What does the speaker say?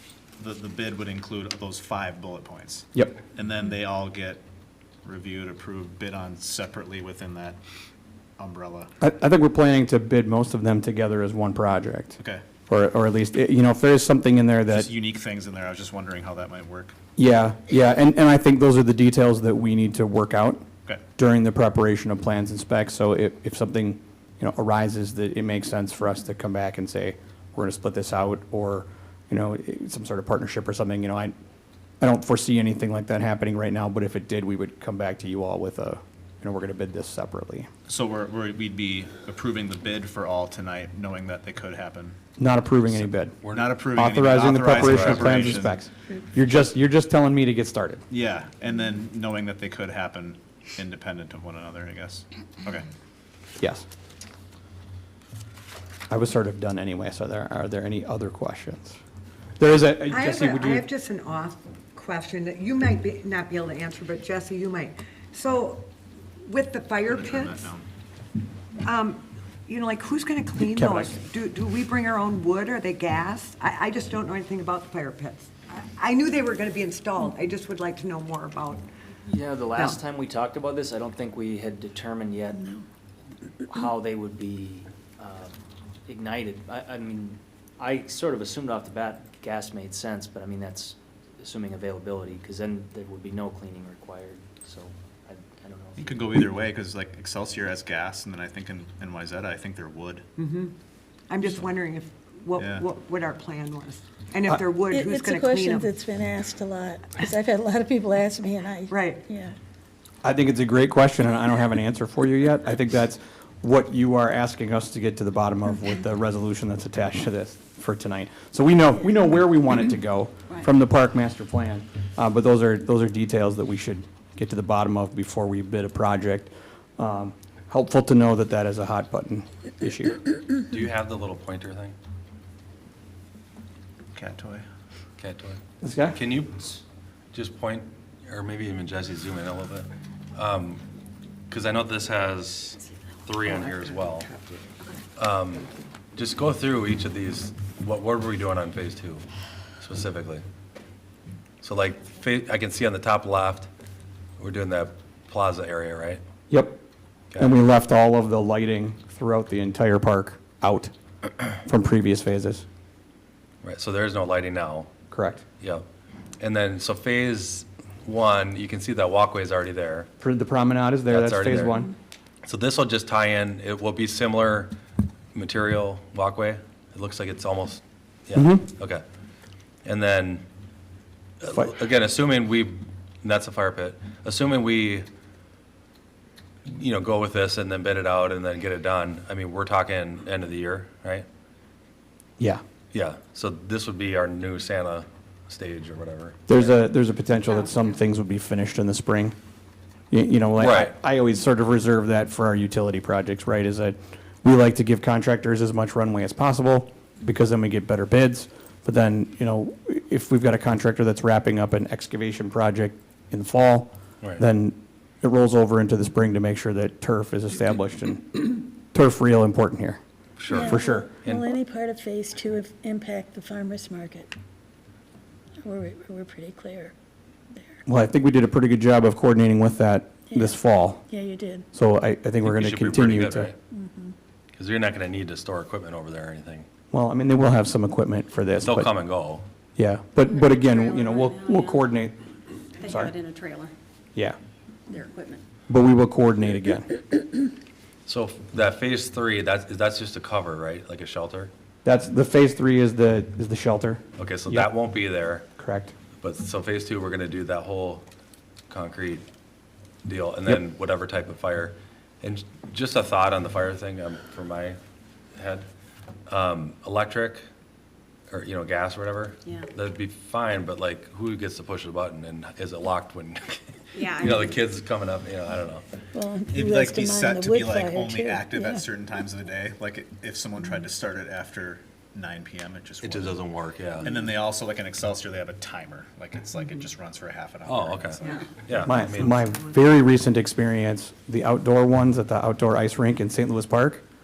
the, the bid would include those five bullet points. Yep. And then they all get reviewed, approved, bid on separately within that umbrella. I, I think we're planning to bid most of them together as one project. Okay. Or, or at least, eh, you know, if there's something in there that, Just unique things in there. I was just wondering how that might work. yeah, yeah, and, and I think those are the details that we need to work out Okay. during the preparation of plans and specs, so if, if something, you know, arises that it makes sense for us to come back and say, we're gonna split this out, or, you know, eh, some sort of partnership or something, you know, I, I don't foresee anything like that happening right now, but if it did, we would come back to you all with a, you know, we're gonna bid this separately. So we're, we're, we'd be approving the bid for all tonight, knowing that they could happen. Not approving any bid. We're not approving. any bid, Authorizing the authorizing preparation of plans and specs. preparation. You're just, you're just telling me to get started. Yeah, and then knowing that they could happen independent of one another, I guess. Okay. Yes. I was sort of done anyway, so there, are there any other questions? There is a, I have, Jesse, would a- I you? have just an off question that you might be, not be able to answer, but Jesse, you might. So with the fire Turn that pits, down. you know, like who's gonna clean Kevin, I those? Do, do we bring our own wood? Are they gas? I, I just don't know anything about the fire pits. I- I knew they were gonna be installed. I just would like to know more about. Yeah, the last No. time we talked about this, I don't think we had determined yet how they would be um, ignited. I, I mean, I sort of assumed off the bat gas made sense, but I mean, that's assuming availability, because then there would be no cleaning required, so I, I don't It know. could go either way, because like Excelsior has gas, and then I think in NYZ, I think they're wood. I'm just wondering if, what, Yeah. what, what our plan was. And if they're wood, It- who's It's a gonna clean question them? that's been asked a lot, because I've had a lot of people ask me, and I. Right. Yeah. I think it's a great question, and I don't have an answer for you yet. I think that's what you are asking us to get to the bottom of with the resolution that's attached to this for tonight. So we know, we know where we want it to go from the park master plan, uh, but those are, those are details that we should get to the bottom of before we bid a project. Um, Helpful to know that that is a hot button issue. Do you have the little pointer thing, Cat toy. cat toy? This guy? Can you s- just point, or maybe even Jesse zoom in a little bit? Because I know this has three on here as well. Um, Just go through each of these, what, what were we doing on phase two specifically? So like, fa- I can see on the top left, we're doing that plaza area, right? Yep. And we left all of the lighting throughout the entire park out from previous phases. Right, so there is no lighting now. Correct. Yeah. And then, so phase one, you can see that walkway is already there. For The promenade is there, That's that's already phase there. one. So this will just tie in, it will be similar material walkway. It looks like it's almost, yeah, okay. And then, uh, Mm-hmm. Fi- again, assuming we, and that's a fire pit, assuming we, you know, go with this and then bid it out and then get it done, I mean, we're talking end of the year, right? Yeah. Yeah, so this would be our new Santa stage or whatever. There's a, there's a potential that some things would be finished in the spring. You, you know, like, Right. I always sort of reserve that for our utility projects, right? Is that we like to give contractors as much runway as possible because then we get better bids. But then, you know, if we've got a contractor that's wrapping up an excavation project in the fall, Right. then it rolls over into the spring to make sure that turf is established and turf real important here. Sure. For sure. Will any part of phase two of- impact the farmer's market? We're, we're pretty clear there. Well, I think we did a pretty good job of coordinating with that this Yeah. fall. Yeah, you did. So I, I think we're going to continue to. Because you're not going to need to store equipment over there or anything. Well, I mean, they will have some equipment for this. They'll but- come and go. Yeah, but, but again, Trailer you know, we'll, right now, we'll yeah. coordinate, They Sorry. have it in a trailer, yeah, their equipment. but we will coordinate again. So that phase three, that's, that's just a cover, right? Like a shelter? That's, the phase three is the, is the shelter, Okay, so Yeah. that won't be there, correct? but so phase two, we're going to do that whole concrete deal and then whatever type of fire. And just a thought on the fire thing um, for my head. Um, Electric or, you know, gas or whatever. Yeah. That'd be fine, but like who gets to push the button and is it locked when, Yeah, I you know, the mean- kids coming up, you know, I don't know. Well, It'd who like has be to mind set the to be wood like fire, only too? active Yeah. Mm. at certain times of the day. Like i- if someone tried to start it after 9 p.m., it just It wouldn't. just doesn't work, yeah. And then they also like in Excelsior, they have a timer. Like it's like it just runs for half an hour. Oh, okay. It's like- Yeah. I My, mean- my very recent experience, the outdoor ones at the outdoor ice rink in St. Louis Park,